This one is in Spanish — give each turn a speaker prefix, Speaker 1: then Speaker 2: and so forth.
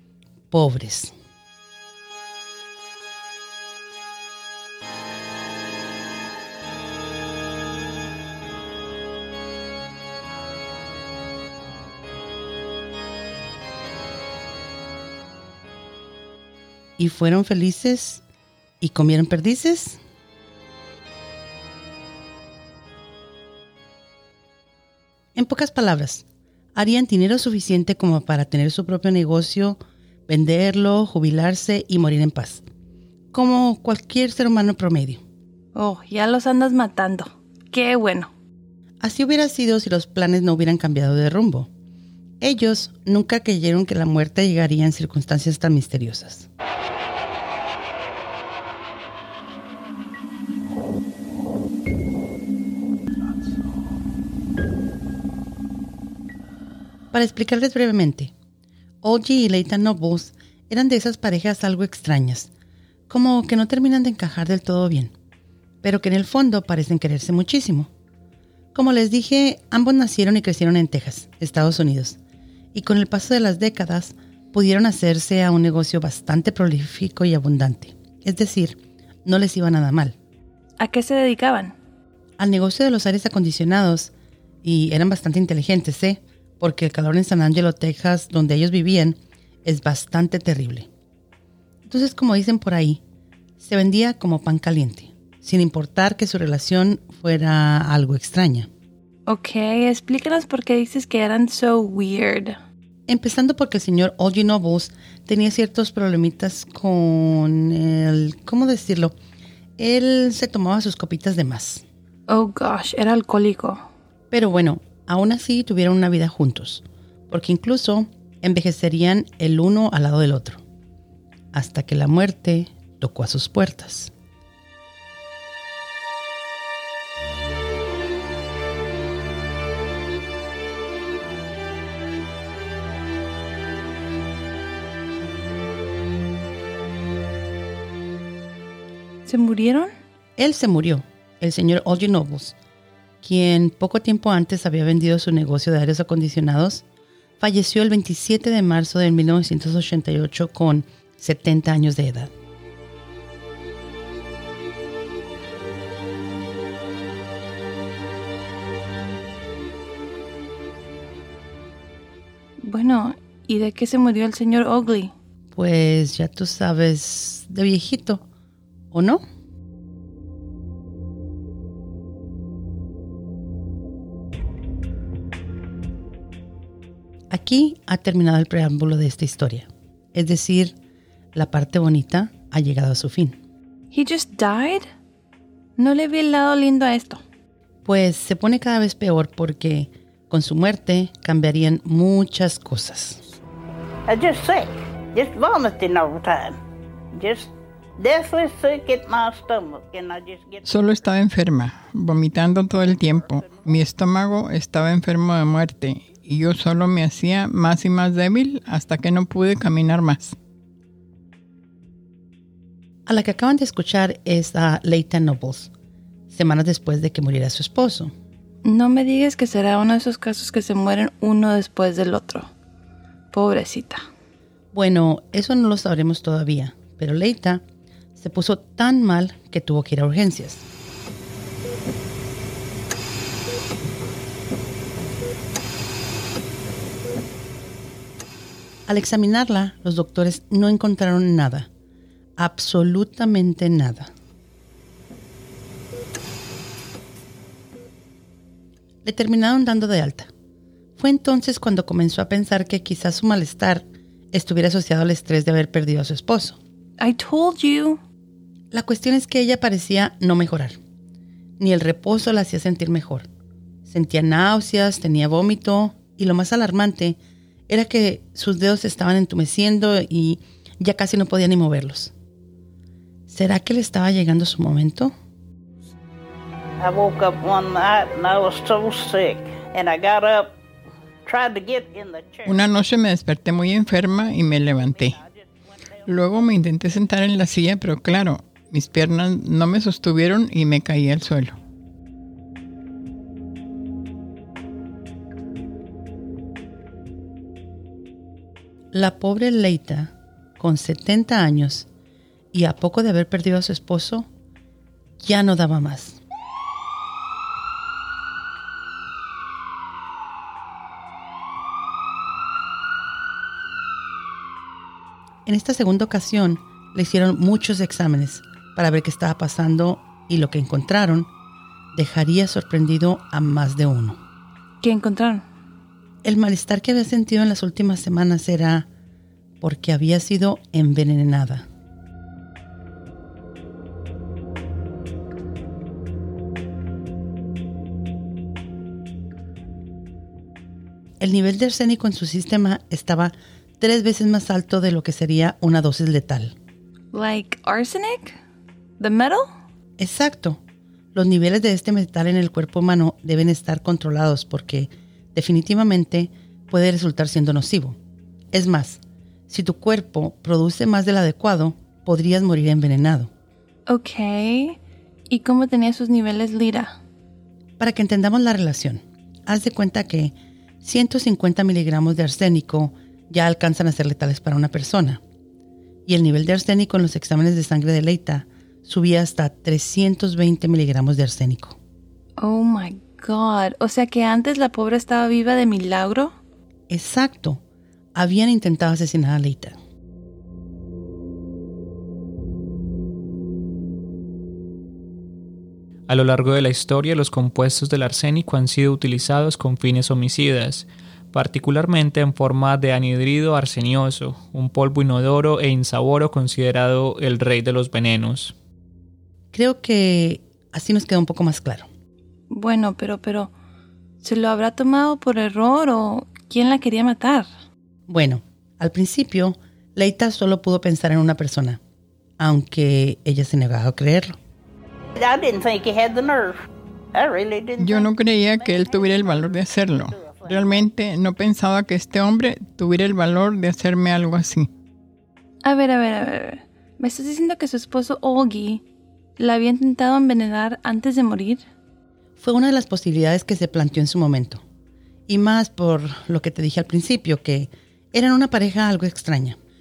Speaker 1: Pobres. Y fueron felices y comieron perdices? En pocas palabras, harían dinero suficiente como para tener su propio negocio, venderlo, jubilarse y morir en paz, como cualquier ser humano promedio.
Speaker 2: Oh, ya los andas matando. Qué bueno.
Speaker 1: Así hubiera sido si los planes no hubieran cambiado de rumbo. Ellos nunca creyeron que la muerte llegaría en circunstancias tan misteriosas. Para explicarles brevemente, Oji y Leighton Nobles eran de esas parejas algo extrañas, como que no terminan de encajar del todo bien, pero que en el fondo parecen quererse muchísimo. Como les dije, ambos nacieron y crecieron en Texas, Estados Unidos, y con el paso de las décadas pudieron hacerse a un negocio bastante prolífico y abundante. Es decir, no les iba nada mal.
Speaker 2: ¿A qué se dedicaban?
Speaker 1: Al negocio de los aires acondicionados, y eran bastante inteligentes, ¿eh? Porque el calor en San Angelo, Texas, donde ellos vivían, es bastante terrible. Entonces, como dicen por ahí, se vendía como pan caliente, sin importar que su relación fuera algo extraña.
Speaker 2: Ok, explícanos por qué dices que eran so weird.
Speaker 1: Empezando porque el señor Olgy Nobles tenía ciertos problemitas con el... ¿Cómo decirlo? Él se tomaba sus copitas de más.
Speaker 2: Oh gosh, era alcohólico.
Speaker 1: Pero bueno, aún así tuvieron una vida juntos, porque incluso envejecerían el uno al lado del otro, hasta que la muerte tocó a sus puertas.
Speaker 2: ¿Se murieron?
Speaker 1: Él se murió, el señor Olgy Nobles, quien poco tiempo antes había vendido su negocio de aires acondicionados, falleció el 27 de marzo de 1988 con 70 años de edad.
Speaker 2: Bueno, ¿y de qué se murió el señor Ugly?
Speaker 1: Pues ya tú sabes, de viejito, ¿o no? Aquí ha terminado el preámbulo de esta historia. Es decir, la parte bonita ha llegado a su fin.
Speaker 2: He just died? No le vi el lado lindo a esto.
Speaker 1: Pues se pone cada vez peor porque con su muerte cambiarían muchas cosas.
Speaker 3: I just sick, just vomiting all the time, just deathly sick at my stomach, and I just get.
Speaker 4: Solo estaba enferma, vomitando todo el tiempo. Mi estómago estaba enfermo de muerte y yo solo me hacía más y más débil hasta que no pude caminar más.
Speaker 1: A la que acaban de escuchar es a Leita Nobles, semanas después de que muriera su esposo.
Speaker 2: No me digas que será uno de esos casos que se mueren uno después del otro. Pobrecita.
Speaker 1: Bueno, eso no lo sabremos todavía, pero Leita se puso tan mal que tuvo que ir a urgencias. Al examinarla, los doctores no encontraron nada, absolutamente nada. Le terminaron dando de alta. Fue entonces cuando comenzó a pensar que quizás su malestar estuviera asociado al estrés de haber perdido a su esposo.
Speaker 2: I told you.
Speaker 1: La cuestión es que ella parecía no mejorar. Ni el reposo la hacía sentir mejor. Sentía náuseas, tenía vómito y lo más alarmante era que sus dedos se estaban entumeciendo y ya casi no podía ni moverlos. ¿Será que le estaba llegando su momento?
Speaker 3: I woke up one night and I was so sick, and I got up, tried to get in the chair.
Speaker 4: Una noche me desperté muy enferma y me levanté. Luego me intenté sentar en la silla, pero claro, mis piernas no me sostuvieron y me caí al suelo.
Speaker 1: La pobre Leita, con 70 años y a poco de haber perdido a su esposo, ya no daba más. En esta segunda ocasión le hicieron muchos exámenes para ver qué estaba pasando y lo que encontraron dejaría sorprendido a más de uno.
Speaker 2: ¿Qué encontraron?
Speaker 1: El malestar que había sentido en las últimas semanas era porque había sido envenenada. El nivel de arsénico en su sistema estaba tres veces más alto de lo que sería una dosis letal.
Speaker 2: Like arsenic? The metal?
Speaker 1: Exacto. Los niveles de este metal en el cuerpo humano deben estar controlados porque definitivamente puede resultar siendo nocivo. Es más, si tu cuerpo produce más del adecuado, podrías morir envenenado.
Speaker 2: Ok. ¿Y cómo tenía sus niveles Lira?
Speaker 1: Para que entendamos la relación, haz de cuenta que 150 miligramos de arsénico ya alcanzan a ser letales para una persona. Y el nivel de arsénico en los exámenes de sangre de Leita subía hasta 320 miligramos de arsénico.
Speaker 2: Oh my god. O sea que antes la pobre estaba viva de milagro.
Speaker 1: Exacto. Habían intentado asesinar a Leita.
Speaker 5: A lo largo de la historia, los compuestos del arsénico han sido utilizados con fines homicidas, particularmente en forma de anhidrido arsenioso, un polvo inodoro e insaboro considerado el rey de los venenos.
Speaker 1: Creo que así nos queda un poco más claro.
Speaker 2: Bueno, pero, pero, ¿se lo habrá tomado por error o quién la quería matar?
Speaker 1: Bueno, al principio, Leita solo pudo pensar en una persona, aunque ella se negaba a creerlo.
Speaker 4: Yo no creía que él tuviera el valor de hacerlo. Realmente no pensaba que este hombre tuviera el valor de hacerme algo así.
Speaker 2: A ver, a ver, a ver. a ver. ¿Me estás diciendo que su esposo Olgi la había intentado envenenar antes de morir?
Speaker 1: Fue una de las posibilidades que se planteó en su momento. Y más por lo que te dije al principio, que eran una pareja algo extraña.